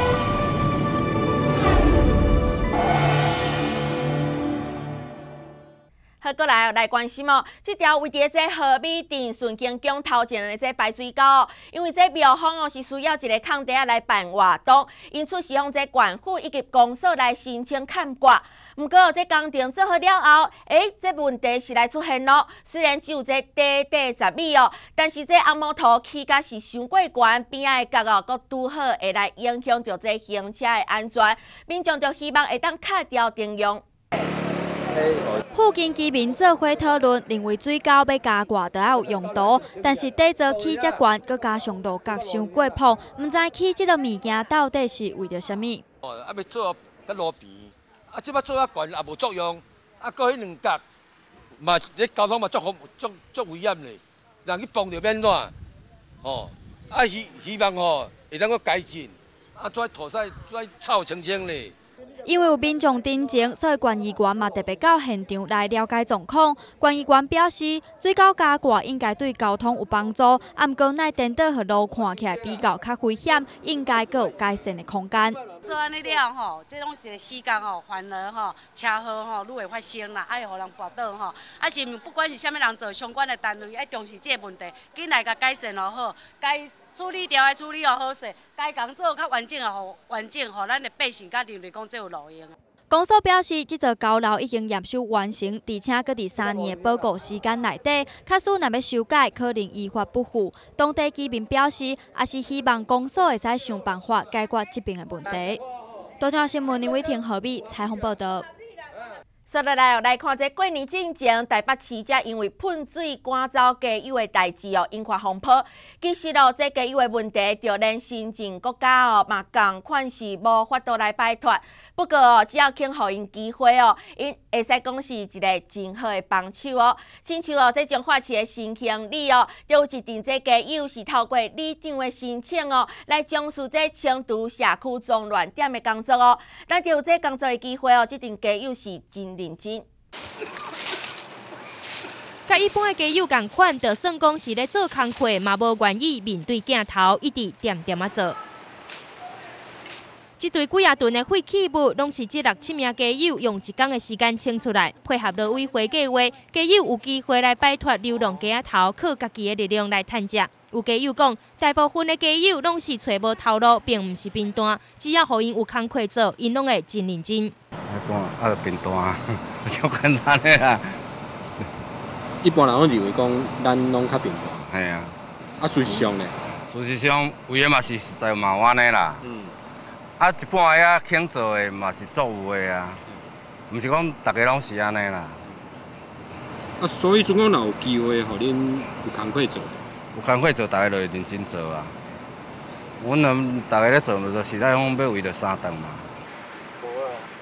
过来来关心哦。即条为伫这河米镇顺景宫头前的这排水沟，因为这庙方哦是需要一个空地啊来办活动，因此是向这管府以及公所来申请看挂。不过这工程做好了后，诶，这问题是来出现咯。虽然只有这短短十米哦，但是这红摩托起价是伤过悬，边仔的角哦，搁拄好会来影响到这行车的安全。民众就希望会当卡掉电用。附近居民做伙讨论，认为水沟要加挂都要有用途，但是底座起遮悬，佮加上路角伤过坡，唔知起这个物件到底是为着什么？哦，啊要做甲路边，啊即摆做啊悬也无作用，啊过迄两角嘛，你交通嘛足风足足危险嘞，人去碰着免怎？哦，啊希希望吼会当个改进，啊再涂晒再臭清清嘞。因为有民众顶情，所以关议员嘛特别到现场来了解状况。关议员表示，水沟加挂应该对交通有帮助，啊，毋过奈颠倒和路看起来比较较危险，应该阁有改善的空间。做安尼了吼，这种是时间吼，反而吼车祸吼愈会发生啦，爱互人跋倒吼。啊是不管是虾米人做相关的单位，爱重视这个问题，紧来甲改善就好，该。处理掉的处理哦好势，该工作较完整的好完整，互咱的百姓甲认为讲这有路用。公所表示，这座高楼已经验收完成，而且搁伫三年的报告时间内底，卡数若要修改，可能依法不符。当地居民表示，也是希望公所会使想办法解决这边的问题。多条新闻，林伟婷、何必采访报道。接下来哦来看这过年之前，台北市则因为喷水赶走家友的代志哦，引发风波。其实哦，这家友的问题，就连新晋国家哦，嘛共款是无法度来摆脱。不过哦，只要肯互因机会哦，因会使讲是一个真好的帮手哦。亲像哦，这种发起的新行李哦，有一定这家友是透过里长的申请哦，来从事这清除社区脏乱点的工作哦。咱就有这工作的机会哦，这定家友是真认真。甲一般的家友共款，就算讲是咧做工课，嘛无愿意面对镜头，一直点点啊做。一堆几啊吨的废弃物，拢是这六七名家友用一天的时间清出来，配合了委会计划，家友有机会来摆脱流浪家头，靠家己的力量来趁食。有家友讲，大部分的家友拢是揣无头路，并毋是贫单，只要互因有工课做，因拢会真认真。啊，啊，贫单，超简单的啦。一般人拢认为讲，咱拢较贫单。系啊。啊，事实上呢？事实上，有诶嘛是实在嘛安尼啦。嗯。啊，一半个肯做诶嘛是做有诶啊，毋是讲逐个拢是安尼啦。啊，所以总共若有机会，互恁有工课做，有工课做，大家就会认真做啊。阮们大家咧做，就实在讲要为着三顿嘛。